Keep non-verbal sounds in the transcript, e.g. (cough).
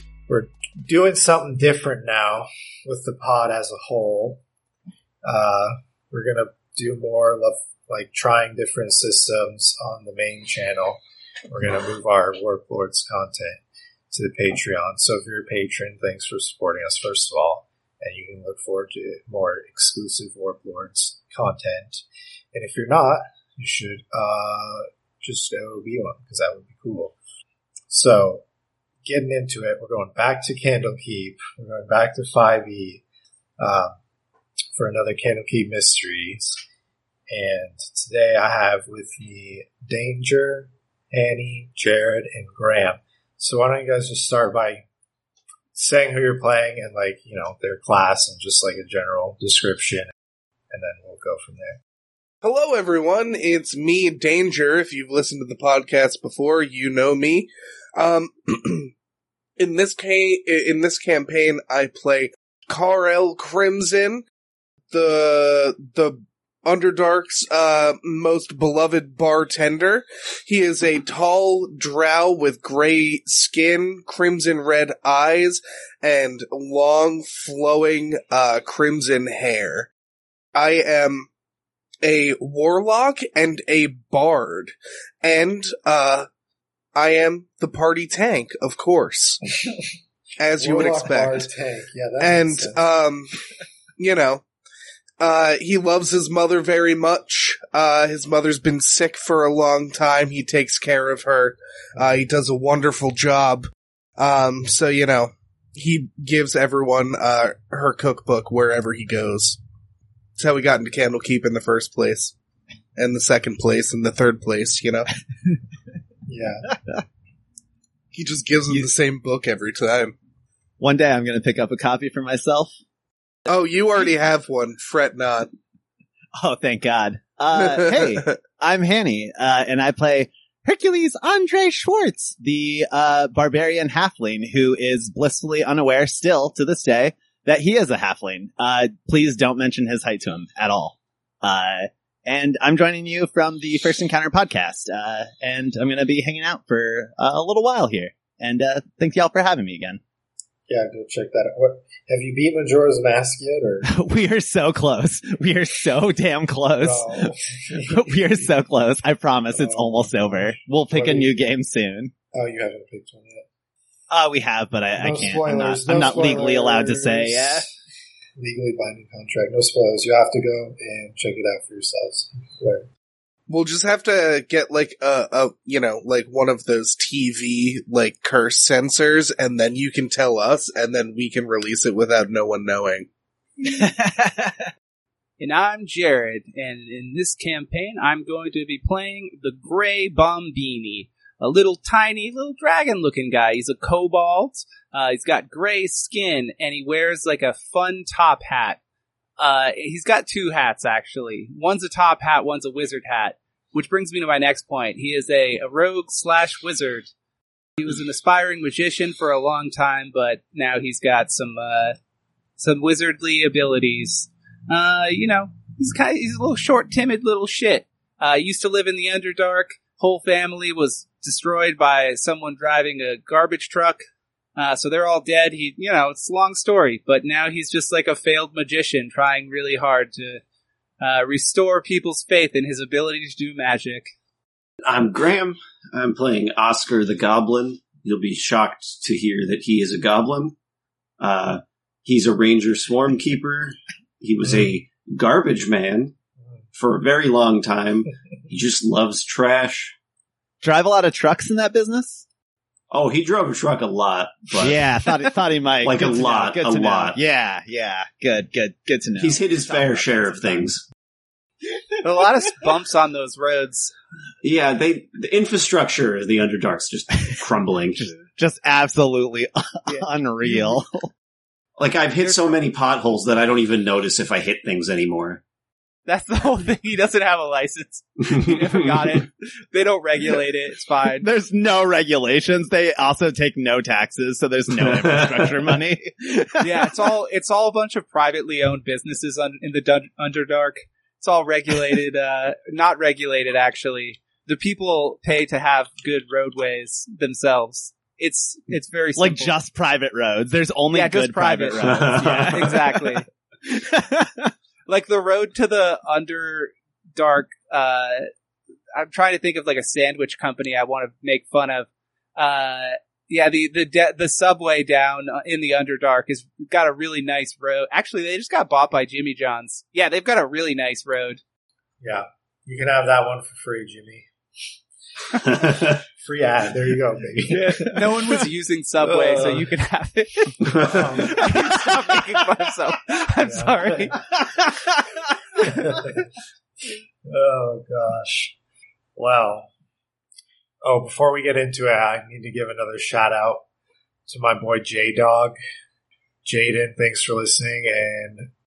We're doing something different now with the pod as a whole. Uh, we're gonna do more of like trying different systems on the main channel. We're gonna move our Warlords content to the Patreon. So if you're a patron, thanks for supporting us first of all, and you can look forward to more exclusive Warlords content. And if you're not, you should uh, just go be one because that would be cool. So, getting into it, we're going back to Candlekeep. We're going back to Five E um, for another Candlekeep mysteries. And today I have with me Danger, Annie, Jared, and Graham. So why don't you guys just start by saying who you're playing and like you know their class and just like a general description, and then we'll go from there. Hello, everyone. It's me, Danger. If you've listened to the podcast before, you know me. Um, (clears throat) in this ca- in this campaign, I play Carl Crimson, the the Underdark's uh, most beloved bartender. He is a tall drow with gray skin, crimson red eyes, and long flowing uh, crimson hair. I am a warlock and a bard. And, uh, I am the party tank, (laughs) of course. as you would Warlock expect. Bard Tank. Yeah, that and, makes sense. um, you know, uh, he loves his mother very much. Uh, his mother's been sick for a long time. He takes care of her. Uh, he does a wonderful job. Um, so, you know, he gives everyone, uh, her cookbook wherever he goes. That's how we got into Candlekeep in the first place. And the second place and the third place, you know? yeah. He just gives them the same book every time. One day I'm going to pick up a copy for myself. Oh, you already have one. Fret not. Oh, thank God. (laughs) Uh, hey, I'm Hanny, uh, and I play Hercules Andre Schwartz, the uh, barbarian halfling who is blissfully unaware still to this day that he is a halfling. Uh, please don't mention his height to him at all. Uh, and I'm joining you from the First Encounter podcast, uh, and I'm going to be hanging out for uh, a little while here. And uh, thank y'all for having me again. (laughs) Yeah, go check that out. What have you beat Majora's Mask yet? (laughs) Or we are so close. We are so damn close. no? (laughs) we are so close. I promise it's Oh. almost over. We'll pick a new game soon. oh, you haven't picked one yet. Uh, we have, but I, I No can't. Spoilers, I'm not, no I'm not legally allowed to say. spoilers. Yeah. Legally binding contract. No spoilers. You have to go and check it out for yourselves. Learn. We'll just have to get like a, a you know like one of those TV like curse sensors, and then you can tell us, and then we can release it without no one (laughs) knowing. And I'm Jared, and in this campaign, I'm going to be playing the Gray Bombini, a little tiny, little dragon looking guy. He's a kobold. Uh, he's got gray skin, and he wears like a fun top hat. Uh, he's got two hats, actually. One's a top hat, one's a wizard hat, which brings me to my next point. He is a, a rogue slash wizard. He was an aspiring magician for a long time, but now he's got some, uh, some wizardly abilities uh, you know, he's kind of, he's a little short, timid little shit. Uh, used to live in the Underdark. Whole family was destroyed by someone driving a garbage truck. Uh, so they're all dead. He, you know, it's a long story, but now he's just like a failed magician trying really hard to uh, restore people's faith in his ability to do magic. I'm Graham. I'm playing Oscar the Goblin. You'll be shocked to hear that he is a goblin. Uh, he's a ranger swarm keeper. He was a garbage man for a very long time. He just loves trash. (laughs) Drive a lot of trucks in that business. Oh, he drove a truck a lot, but yeah, thought thought he might. Like Good a to know, lot, Good a to know. lot. Yeah, yeah. Good, good, good to know. he's hit his Talk fair about share that of sometime. things. A lot of bumps on those roads. Yeah, they the infrastructure of the Underdark's just crumbling. Just absolutely (laughs) Yeah. unreal. like I've hit so many potholes that I don't even notice if I hit things anymore. That's the whole thing. He doesn't have a license. He never got it. They don't regulate it. It's (laughs) fine. There's no regulations. They also take no taxes, so there's (laughs) no infrastructure money. yeah, it's all it's all a bunch of privately owned businesses on, in the dun- Underdark. It's all regulated, uh, not regulated actually. the people pay to have good roadways themselves. It's it's very simple. like just private roads. There's only Yeah, just good private, private roads. yeah, roads. (laughs) exactly. like the road to the underdark. Uh, I'm trying to think of like a sandwich company I want to make fun of. Uh, yeah, the the de- the subway down uh, in the underdark has got a really nice road. Actually, they just got bought by Jimmy John's. Yeah, they've got a really nice road. Yeah. You can have that one for free, Jimmy. (laughs) Free ad. There you go, (laughs) baby. (laughs) No one was using Subway, so Uh. you can have it. (laughs) Um, Stop making fun of Subway. I'm Yeah. sorry. (laughs) oh gosh. Wow. Oh, before we get into it, I need to give another shout out to my boy J Dog. Jaden, thanks for listening. And